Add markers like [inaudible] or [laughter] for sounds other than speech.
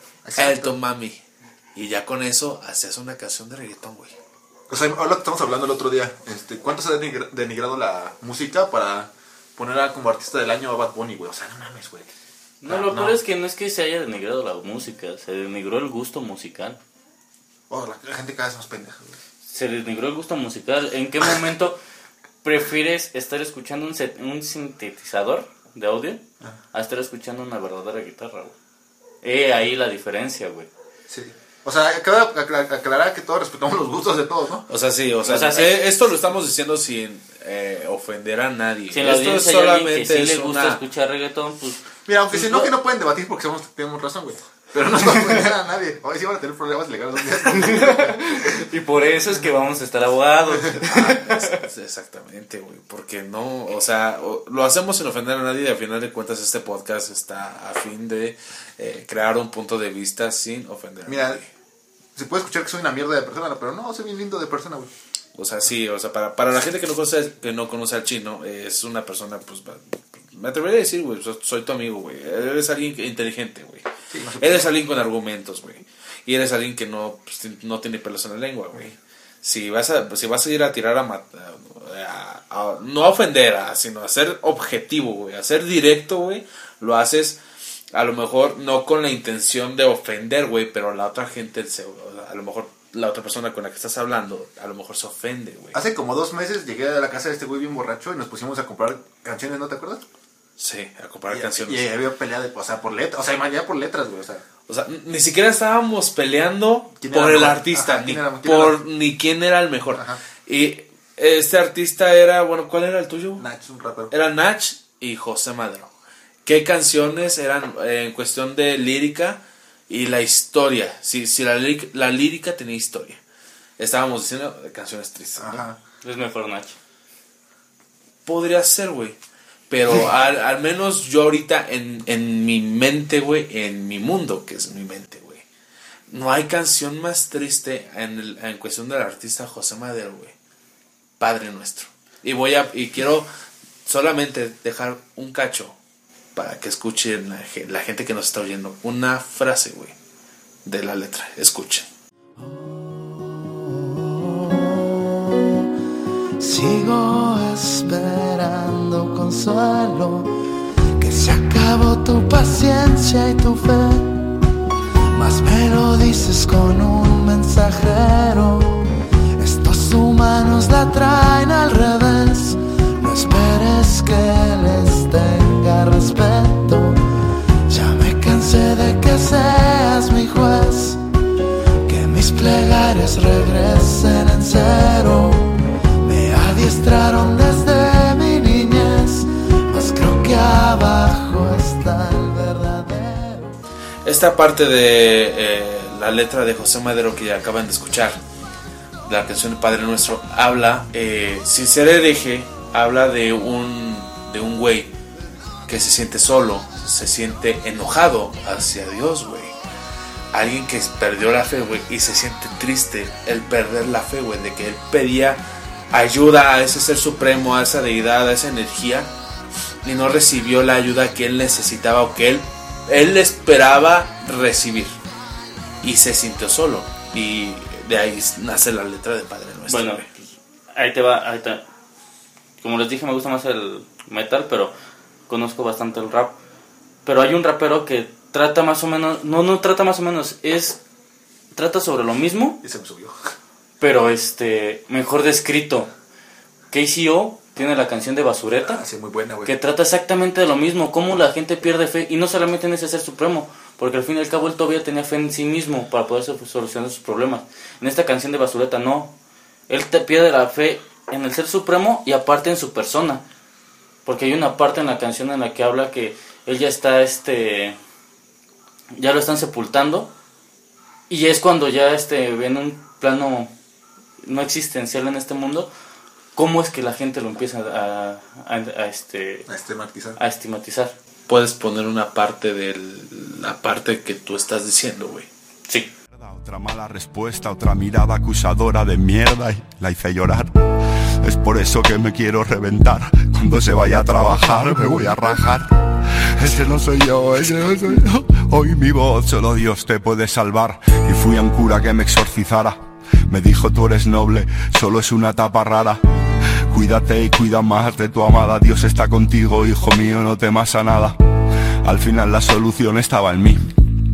Exacto. Alto mami. Y ya con eso hacías una canción de reggaetón, güey. O sea, ahora que estamos hablando el otro día, este, ¿cuánto se ha denigra- denigrado la música para poner a, como artista del año a Bad Bunny, güey? O sea, no mames, güey. No, Ah, lo no. peor es que no es que se haya denigrado la música, se denigró el gusto musical. Oh, la, la gente cada vez más pendeja, güey. Se denigró el gusto musical. ¿En qué momento prefieres estar escuchando un, set- un sintetizador de audio a estar escuchando una verdadera guitarra, güey? Eh, ahí la diferencia, güey. Sí. O sea, aclara- acla- aclarar que todos respetamos los gustos de todos, ¿no? O sea, sí, o sea, O sea, eh, sí. esto lo estamos diciendo sin eh, ofender a nadie. Si en la esto audiencia hay alguien que sí es le gusta una- escuchar reggaetón, pues... Mira, aunque pues si no, no. que no pueden debatir porque somos, tenemos razón, güey. [laughs] Pero no nos ofender a nadie. Hoy sí van a tener problemas legales un [laughs] día. Y por eso es que vamos a estar abogados. Ah, Es- Exactamente, güey. Porque no, o sea, o- lo hacemos sin ofender a nadie y al final de cuentas este podcast está a fin de eh, crear un punto de vista sin ofender a Mira, nadie. se puede escuchar que soy una mierda de persona, pero no, soy bien lindo de persona, güey. O sea, sí, o sea, para, para la gente que no conoce, que no conoce al chino, eh, es una persona, pues, va- me atrevería a decir, güey, so- soy tu amigo, güey. Eres alguien que- inteligente, güey. Eres alguien con argumentos, güey. Y eres alguien que no, pues, ti- no tiene pelos en la lengua, güey. Si vas a, si vas a ir a tirar a, mat- a- a- no a ofender, a- sino a ser objetivo, güey, a ser directo, güey, lo haces a lo mejor no con la intención de ofender, güey, pero la otra gente, se, o sea, a lo mejor la otra persona con la que estás hablando, a lo mejor se ofende, güey. Hace como dos meses llegué a la casa de este güey bien borracho y nos pusimos a comprar canciones, ¿no te acuerdas? Sí, a comparar Y- canciones. Y había pelea de, o sea, por letras, o sea, ya por letras, güey, o sea. O sea, n- ni siquiera estábamos peleando ¿Quién por era el mejor? artista, Ajá, ni, ¿quién era- quién por, era? ni quién era el mejor. Ajá. Y este artista era, bueno, ¿cuál era el tuyo? Nach, un rapero. Era Nach y José Madero. ¿Qué canciones eran eh, en cuestión de lírica y la historia? Si, si la, lírica, la lírica tenía historia. Estábamos diciendo eh, canciones tristes. ¿no? Ajá. es mejor Nacho. Podría ser, güey. Pero al, al menos yo ahorita en, en mi mente, güey, en mi mundo, que es mi mente, güey. No hay canción más triste en, el- en cuestión del artista José Madero, güey. Padre nuestro. Y voy a, y quiero solamente dejar un cacho para que escuchen la, ge- la gente que nos está oyendo. Una frase, güey, de la letra. Escuchen. Sigo esperando consuelo, que se acabó tu paciencia y tu fe. Mas me lo dices con un mensajero. Estos humanos la traen al revés. No esperes que les tenga respeto. Ya me cansé de que seas mi juez. Que mis plegarias regresen en cero. Me adiestraron desde mi niñez, mas creo que abajo está el verdadero. Esta parte de eh, la letra de José Madero que ya acaban de escuchar, la canción Padre Nuestro, habla, eh, sin ser hereje, habla de un, de un güey que se siente solo, se siente enojado hacia Dios, güey. Alguien que perdió la fe, güey, y se siente triste el perder la fe, güey, de que él pedía ayuda a ese ser supremo, a esa deidad, a esa energía, y no recibió la ayuda que él necesitaba o que él, él esperaba recibir. Y se sintió solo. Y de ahí nace la letra de Padre Nuestro. Bueno, güey. pues, ahí te va, ahí te- Como les dije, me gusta más el metal, pero conozco bastante el rap. Pero hay un rapero que trata más o menos, no, no trata más o menos, es trata sobre lo mismo, Y se me [laughs] subió. pero este mejor descrito. KCO tiene la canción de Basureta Así Ah, muy buena, güey. que trata exactamente de lo mismo, cómo la gente pierde fe y no solamente en ese ser supremo, Porque al fin y al cabo él todavía tenía fe en sí mismo para poder sol- solucionar sus problemas. En esta canción de Basureta no. Él te pierde la fe en el Ser Supremo y aparte en su persona. Porque hay una parte en la canción en la que habla que él ya está, este, ya lo están sepultando. Y es cuando ya, este, ven un plano no existencial en este mundo. ¿Cómo es que la gente lo empieza a, a- a, este, A este Martizán. a estigmatizar? Puedes poner una parte de la parte que tú estás diciendo, güey. Sí. Otra mala respuesta, otra mirada acusadora de mierda y la hice llorar. Es por eso que me quiero reventar. Cuando se vaya a trabajar me voy a rajar. Ese no soy yo, ese no soy yo. Hoy mi voz, solo Dios te puede salvar. Y fui a un cura que me exorcizara. Me dijo tú eres noble, solo es una tapa rara. Cuídate y cuida más de tu amada. Dios está contigo, hijo mío, no temas a nada. Al final la solución estaba en mí.